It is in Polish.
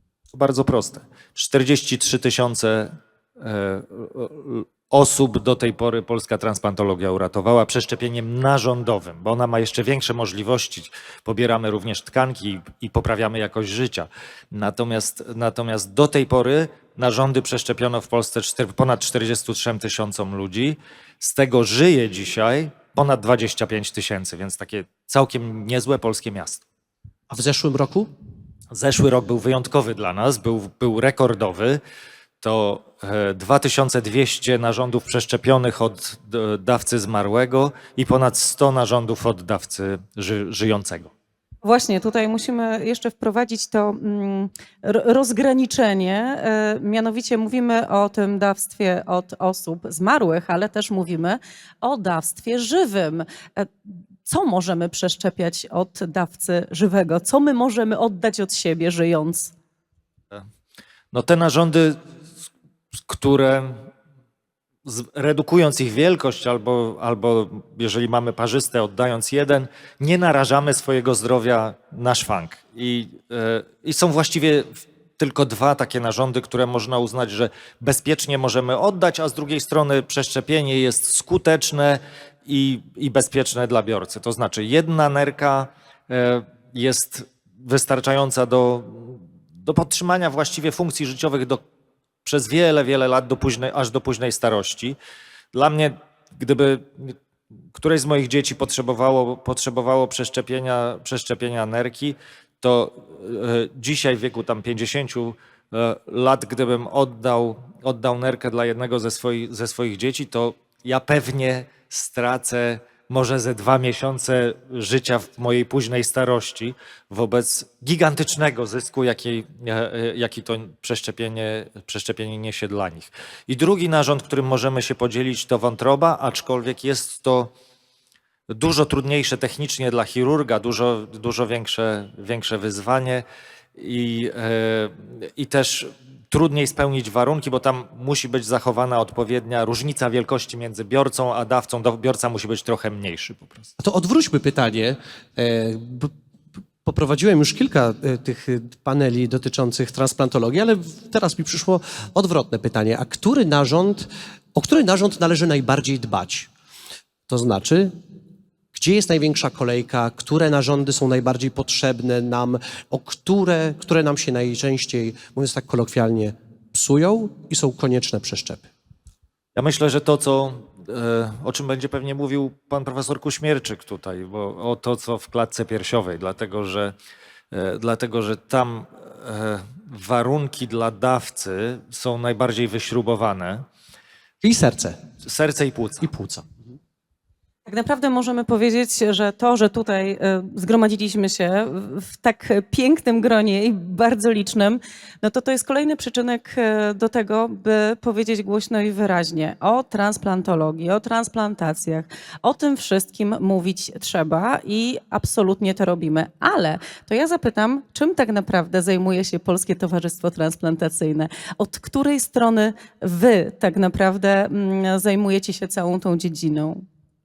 To bardzo proste. 43 tysiące e, osób do tej pory polska transplantologia uratowała przeszczepieniem narządowym, bo ona ma jeszcze większe możliwości. Pobieramy również tkanki i poprawiamy jakość życia. Natomiast, natomiast do tej pory narządy przeszczepiono w Polsce ponad 43 tysiącom ludzi. Z tego żyje dzisiaj ponad 25 tysięcy, więc takie całkiem niezłe polskie miasto. A w zeszłym roku? Zeszły rok był wyjątkowy dla nas, był, był rekordowy. To e, 2200 narządów przeszczepionych od d- dawcy zmarłego i ponad 100 narządów od dawcy ży, żyjącego. Właśnie, tutaj musimy jeszcze wprowadzić to mm, ro- rozgraniczenie. e, Mianowicie mówimy o tym dawstwie od osób zmarłych, ale też mówimy o dawstwie żywym. E, Co możemy przeszczepiać od dawcy żywego? Co my możemy oddać od siebie żyjąc? No te narządy, które redukując ich wielkość albo, albo jeżeli mamy parzyste, oddając jeden, nie narażamy swojego zdrowia na szwank. I, e, i są właściwie tylko dwa takie narządy, które można uznać, że bezpiecznie możemy oddać, a z drugiej strony przeszczepienie jest skuteczne i, i bezpieczne dla biorcy. To znaczy jedna nerka e, jest wystarczająca do, do podtrzymania właściwie funkcji życiowych do przez wiele, wiele lat, do późnej, aż do późnej starości. Dla mnie, gdyby któreś z moich dzieci potrzebowało, potrzebowało przeszczepienia, przeszczepienia nerki, to e, dzisiaj w wieku tam 50 e, lat, gdybym oddał, oddał nerkę dla jednego ze, ze swoich dzieci, to ja pewnie stracę może ze dwa miesiące życia w mojej późnej starości wobec gigantycznego zysku, jaki, e, e, jaki to przeszczepienie, przeszczepienie niesie dla nich. I drugi narząd, którym możemy się podzielić, to wątroba, aczkolwiek jest to dużo trudniejsze technicznie dla chirurga, dużo, dużo większe, większe wyzwanie i, e, i też trudniej spełnić warunki, bo tam musi być zachowana odpowiednia różnica wielkości między biorcą a dawcą. Biorca musi być trochę mniejszy po prostu. A to odwróćmy pytanie. E, Poprowadziłem już kilka e, tych paneli dotyczących transplantologii, ale teraz mi przyszło odwrotne pytanie. A który narząd, o który narząd należy najbardziej dbać? To znaczy, gdzie jest największa kolejka, które narządy są najbardziej potrzebne nam, o które, które nam się najczęściej, mówiąc tak kolokwialnie, psują i są konieczne przeszczepy? Ja myślę, że to, co, e, o czym będzie pewnie mówił pan profesor Kuśmierczyk tutaj, bo o to, co w klatce piersiowej, dlatego że, e, dlatego, że tam e, warunki dla dawcy są najbardziej wyśrubowane. Czyli serce Serce i płuca. i płuca. Tak naprawdę możemy powiedzieć, że to, że tutaj y, zgromadziliśmy się w- tak pięknym gronie i bardzo licznym, no to to jest kolejny przyczynek y, do tego, by powiedzieć głośno i wyraźnie o transplantologii, o transplantacjach. O tym wszystkim mówić trzeba i absolutnie to robimy. Ale to ja zapytam, czym tak naprawdę zajmuje się Polskie Towarzystwo Transplantacyjne? Od której strony wy tak naprawdę mm, zajmujecie się całą tą dziedziną?